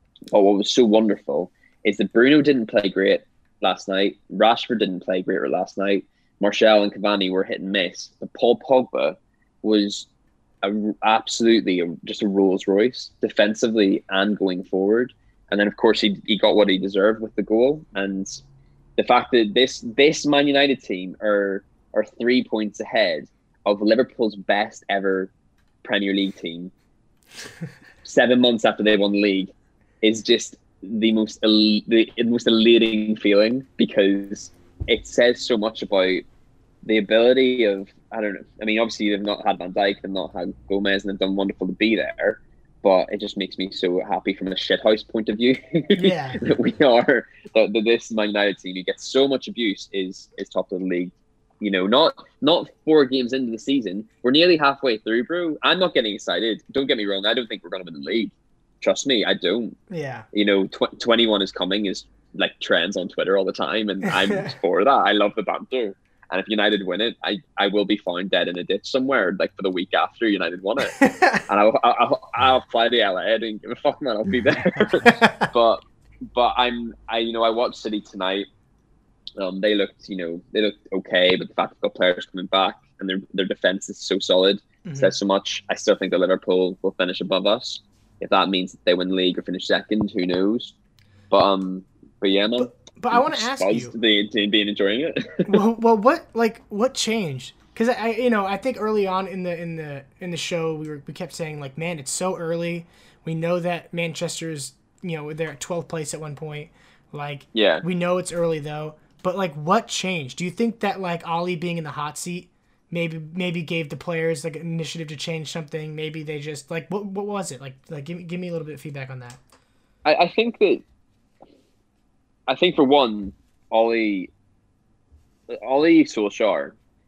Oh, but what was so wonderful is that Bruno didn't play great last night. Rashford didn't play great last night. Martial and Cavani were hit and miss. But Paul Pogba was a, absolutely a, just a Rolls Royce defensively and going forward. And then, of course, he, he got what he deserved with the goal. And the fact that this this Man United team are are three points ahead of Liverpool's best ever Premier League team, seven months after they won the league, is just the most el- the most elating feeling because it says so much about the ability of I don't know. I mean, obviously they've not had Van Dijk, they've not had Gomez, and they've done wonderful to be there. But it just makes me so happy from a shithouse point of view Yeah. that we are that, that this Man United team who gets so much abuse is is top of the league. You know, not not four games into the season. We're nearly halfway through, bro. I'm not getting excited. Don't get me wrong. I don't think we're going to win the league. Trust me, I don't. Yeah. You know, tw- 21 is coming is like trends on Twitter all the time, and I'm for that. I love the banter. And if United win it, I, I will be found dead in a ditch somewhere, like for the week after United won it. And I'll, I'll, I'll fly to LA. I don't give a fuck, man. I'll be there. but but I'm I you know I watched City tonight. Um, they looked you know they looked okay, but the fact they've got players coming back and their their defense is so solid Mhm. says so much. I still think that Liverpool will finish above us. If that means that they win the league or finish second, who knows? But um, but yeah, man. but I want to ask you. to be, to be enjoying it. well, well, what like what changed? Because I, you know, I think early on in the in the in the show, we were we kept saying like, man, it's so early. We know that Manchester's, you know, they're at 12th place at one point. Like, yeah, we know it's early though. But like, what changed? Do you think that like Ollie being in the hot seat maybe maybe gave the players like initiative to change something? Maybe they just like what what was it like? Like, give me give me a little bit of feedback on that. I, I think that I think for one, Ollie Ollie Solskjaer